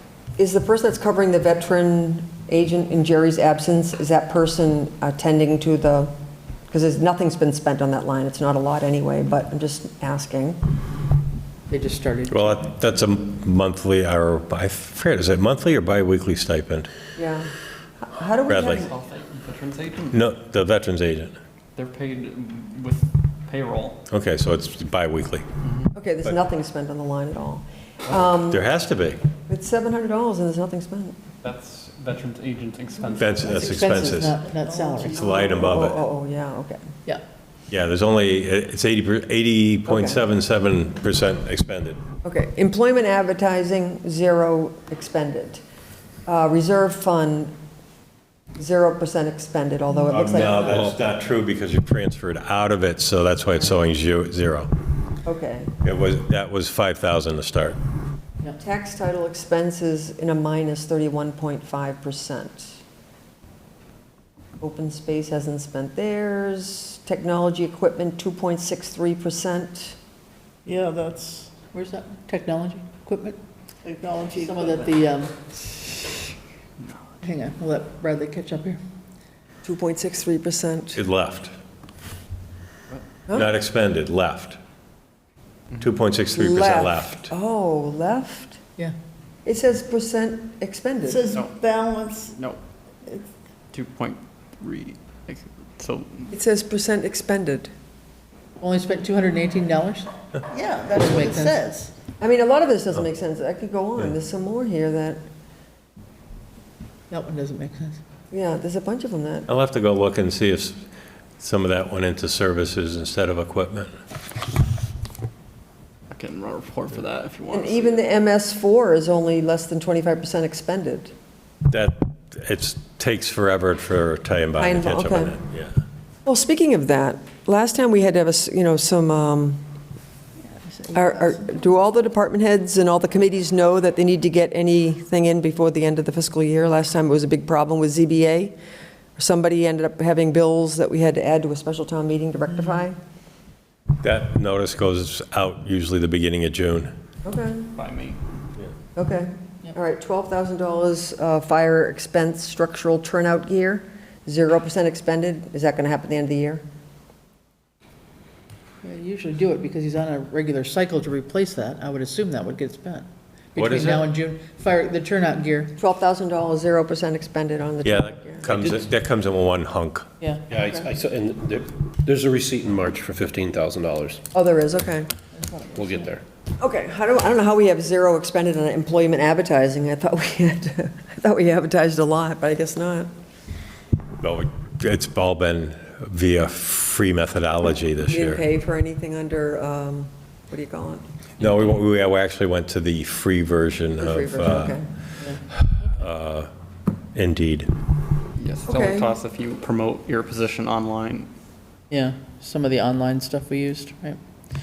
is the person that's covering the veteran agent in Jerry's absence, is that person attending to the, because there's, nothing's been spent on that line, it's not a lot anyway, but I'm just asking. They just started. Well, that- that's a monthly, or, I forget, is it monthly or bi-weekly stipend? Yeah. How do we Bradley. have, Health agent, Veterans agent, No, the veterans agent. they're paid with payroll. Okay, so it's bi-weekly. okay, there's But- nothing spent on the line at all. There has to be. It's $700 and there's nothing spent. That's Veterans Agent expense. That's that's expenses. Not not It's salaries, the line Oh, above it. oh, oh, yeah, okay. yeah. Yeah, there's only, it's 80 per- 80.77% expended. Okay, employment advertising, zero expended. Uh, Reserve fund, 0% expended, although it Um, No, looks like. that's not true because you transferred out of it, so that's why it's showing zero- zero. Okay. It was, that was 5,000 to start. Tax title expenses in a minus 31.5%. Open space hasn't spent theirs. Technology equipment, 2.63%. Yeah, that's Where's that, technology, equipment? technology. Some of that, equipment. the, um, hang on, we'll let Bradley catch up here. 2.63%. It left. Huh? Not expended, left. 2.63% left. Oh, left? Yeah. It says percent It expended. says No. balance, No, two point three, so It says percent expended. Only spent $218? yeah, that's what it Makes sense. says. I mean, a lot of this doesn't make sense. I could go on. There's some more here that, That one doesn't make sense. yeah, there's a bunch of them that, I'll have to go look and see if some of that went into services instead of equipment. I can run a report for that if you want. and even the MS4 is only less than 25% expended. That, it takes forever for Italian Bob to Pine Bar, catch up on okay. it, yeah. Well, speaking of that, last time we had to have, a s- you know, some, um, are- are- do all the department heads and all the committees know that they need to get anything in before the end of the fiscal year? Last time it was a big problem with ZBA. Somebody ended up having bills that we had to add to a special town meeting to rectify. That notice goes out usually the beginning of June. Okay, By me. okay. Yep. All right, $12,000 uh, fire expense structural turnout gear, 0% expended. Is that going to happen at the end of the year? Yeah, you Usually do it because he's on a regular cycle to replace that. I would assume that would get spent. What is Between now it? and June, fire, the turnout gear, $12,000, 0% expended on the Yeah, turnout gear. that comes, that comes in one hunk. yeah. Yeah, I- I, saw- and there- there's a receipt in March for $15,000. Oh, there is, okay. We'll get there. Okay, I don't, I don't know how we have zero expended on employment advertising. I thought we had, I thought we advertised a lot, but I guess not. Well, it's all been via free methodology this We didn't year. pay for anything under, um, what do you call it? No, we, we actually went to the free version The free of version, uh, okay. Indeed. Yes, it's all Okay. it costs if you promote your position online. Yeah, some of the online stuff we used, right?